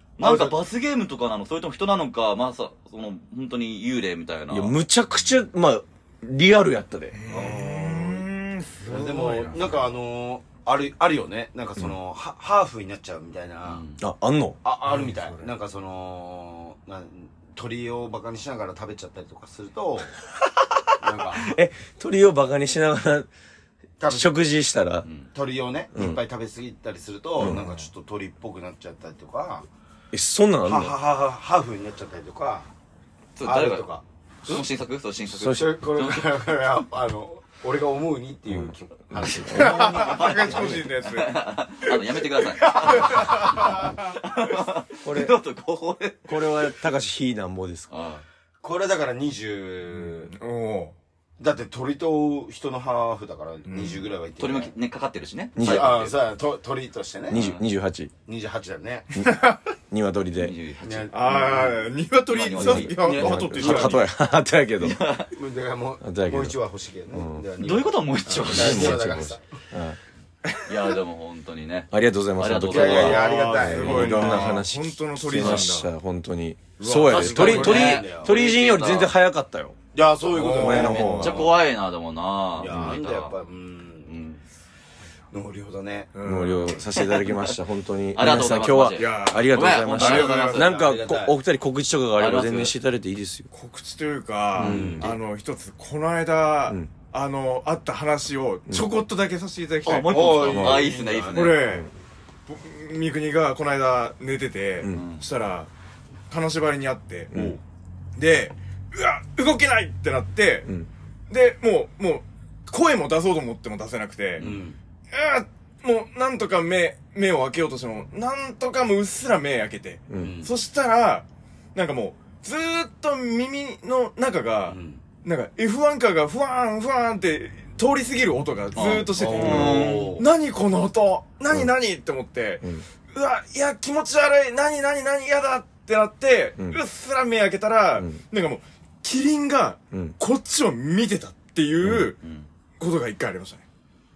なんか罰ゲームとかなのそれとも人なのか、まさ、その、本当に幽霊みたいな。いや、むちゃくちゃ、まあ、リアルやったで。うん、すごいな。でも、なんかあのー、ある、あるよね。なんかその、ハハーフになっちゃうみたいな。あ、あんのあ、あるみたい。なんかその、なん鳥をバカにしながら食べちゃったりとかすると、なんか、え、鳥をバカにしなが多ら、分食事したら、鳥をね、いっぱい食べ過ぎたりすると、なんかちょっと鳥っぽくなっちゃったりとか、え、そんなんあんハのハハハハーフになっちゃったりとか、それあ誰るがとか。その新作その新そ作うそれ、これ、 これああの、俺が思うにっていう話。バカ個人の やつ。あの、やめてください。これちょっとご法で。これは、たかし、ひなんぼですかあこれだから20、おおだって鳥と人のハーフだから20ぐらいはいって鳥るもね、ね、かかってるしね。 20最後ああ、さあ、と鳥としてね。 ?20、28、 28だね。鶏で。 28。ああ、鶏、うんさ、い鶏や、鳩って一緒鳩や、鳩やけど。だからもう、だけどもう一話欲しいけどね。だから二話どういうこともう一丁。だから二話だからさ。いや、でも本当にね。ありがとうございます。ありがとうごいざやいやい本や、ありがたい。す当ごにいいなろんな話本当聞の鳥人きだました、本当に。そうやで。確かに鳥、鳥ね、鳥人より全然早かったよ。いや、そういうこと前だのよ方ね。めっちゃ怖いな、でもないや、なんだやっぱ、うん。うん能量だね。納涼させていただきました、本当に。ありがとうございます皆さん今マジ日では、ありがとうございましいや本当にありがとうございた。ますなんかありがこ、たいうお二人告知とかがあれありまばす全然していただいていいですよ。告知というか、あの、一つ、この間、あの、あった話をちょこっとだけさせていただきたあ、い。もう一お個ーですいいかねあ、いいっすね、いいっすね。これ、ぼ三国がこの間寝てて、そしたら、金縛りにあって、で、うわ、動けないってなって、で、もう、もう、声も出そうと思っても出せなくて、ううん。わもう、なんとか目、目を開けようとしても、なんとかもううっすら目開けて、うんそしたら、なんかもう、ずーっと耳の中が、うんなんか F1 カーがふわーんふわーんって通り過ぎる音がずーっとしてて、おー何この音何何、って思って、んうわ、いや、気持ち悪い何何何やだってなって、ううんっすら目開けたら、んなんかもう、キリンがうんこっちを見てたっていううんことが一回ありましたね。